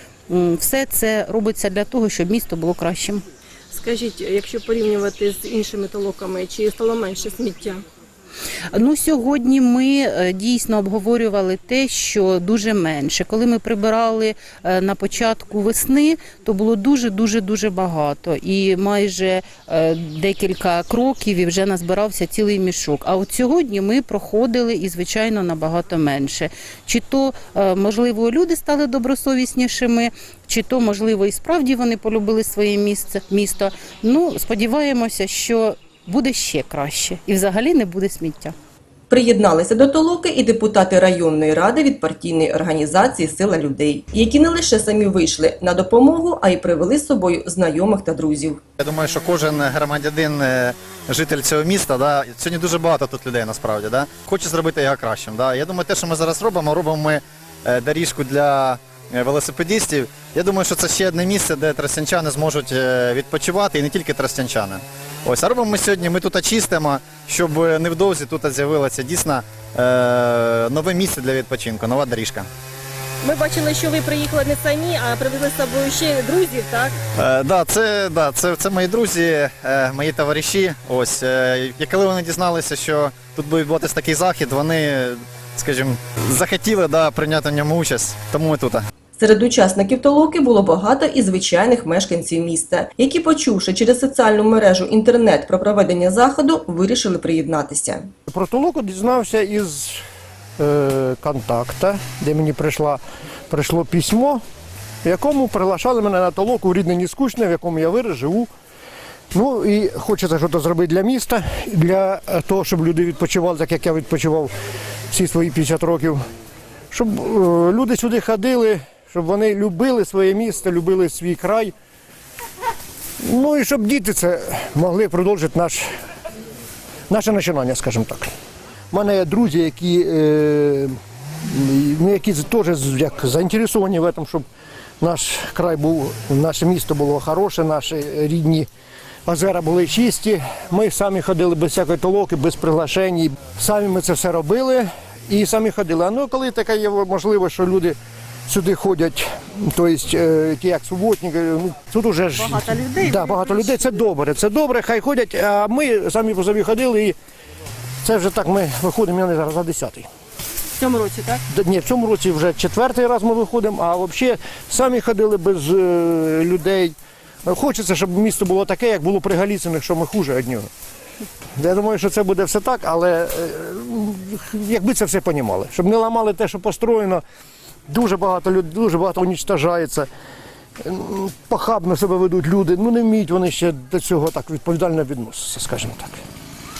все це робиться для того, щоб місто було кращим. Скажіть, якщо порівнювати з іншими толоками, чи стало менше сміття? Ну сьогодні ми е, дійсно обговорювали те, що дуже менше. Коли ми прибирали е, на початку весни, то було дуже дуже дуже багато, і майже е, декілька кроків і вже назбирався цілий мішок. А от сьогодні ми проходили і звичайно набагато менше. Чи то можливо люди стали добросовіснішими, чи то можливо і справді вони полюбили своє місце місто. Ну сподіваємося, що буде ще краще і взагалі не буде сміття. Приєдналися до толоки і депутати районної ради від партійної організації Сила людей, які не лише самі вийшли на допомогу, а й привели з собою знайомих та друзів. Я думаю, що кожен громадянин, е, житель цього міста, да, сьогодні дуже багато тут людей насправді, да, хоче зробити його кращим. Да. Я думаю, те, що ми зараз робимо, робимо ми е, доріжку для велосипедистів. Я думаю, що це ще одне місце, де тростянчани зможуть е, відпочивати, і не тільки тростянчани. Ось, а робимо ми сьогодні, ми тут очистимо, щоб е, невдовзі тут з'явилося дійсно е, нове місце для відпочинку, нова доріжка. Ми бачили, що ви приїхали не самі, а привезли з собою ще друзів, так? Е, да, це, да, це, це мої друзі, е, мої товариші. Ось, е, і коли вони дізналися, що тут буде відбуватися такий захід, вони, скажімо, захотіли да, прийняти в ньому участь, тому ми тут. Серед учасників толоки було багато і звичайних мешканців міста, які, почувши через соціальну мережу інтернет про проведення заходу, вирішили приєднатися. Про толоку дізнався із е, контакта, де мені прийшла, прийшло письмо, в якому приглашали мене на толоку в рідне Ніскучне, в якому я вирос, живу. Ну і хочеться щось зробити для міста, для того, щоб люди відпочивали, так як я відпочивав всі свої 50 років. Щоб е, люди сюди ходили, щоб вони любили своє місто, любили свій край. Ну і щоб діти це могли продовжити наш наше починання, скажімо так. У мене є друзі, які, е, ну, які теж як заінтересовані в цьому, щоб наш край був, наше місто було хороше, наші рідні озера були чисті. Ми самі ходили без всякої толоки, без приглашень. Самі ми це все робили і самі ходили. А ну коли таке є можливо, що люди сюди ходять, тобто е, ті як суботники, ну тут уже ж Багато людей. Да, багато людей. Це добре. Це добре, хай ходять. А ми самі по собі ходили і це вже так ми виходимо я не зараз за десятий. В цьому році, так? Ні, в цьому році вже четвертий раз ми виходимо, а взагалі самі ходили без е, людей. Хочеться, щоб місто було таке, як було при Галіциних, що ми хуже від нього. Я думаю, що це буде все так, але е, якби це все понімали, щоб не ламали те, що построєно, дуже багато людей, дуже багато унічтажається. Похабно себе ведуть люди, ну не вміють вони ще до цього так відповідально відноситися, скажімо так.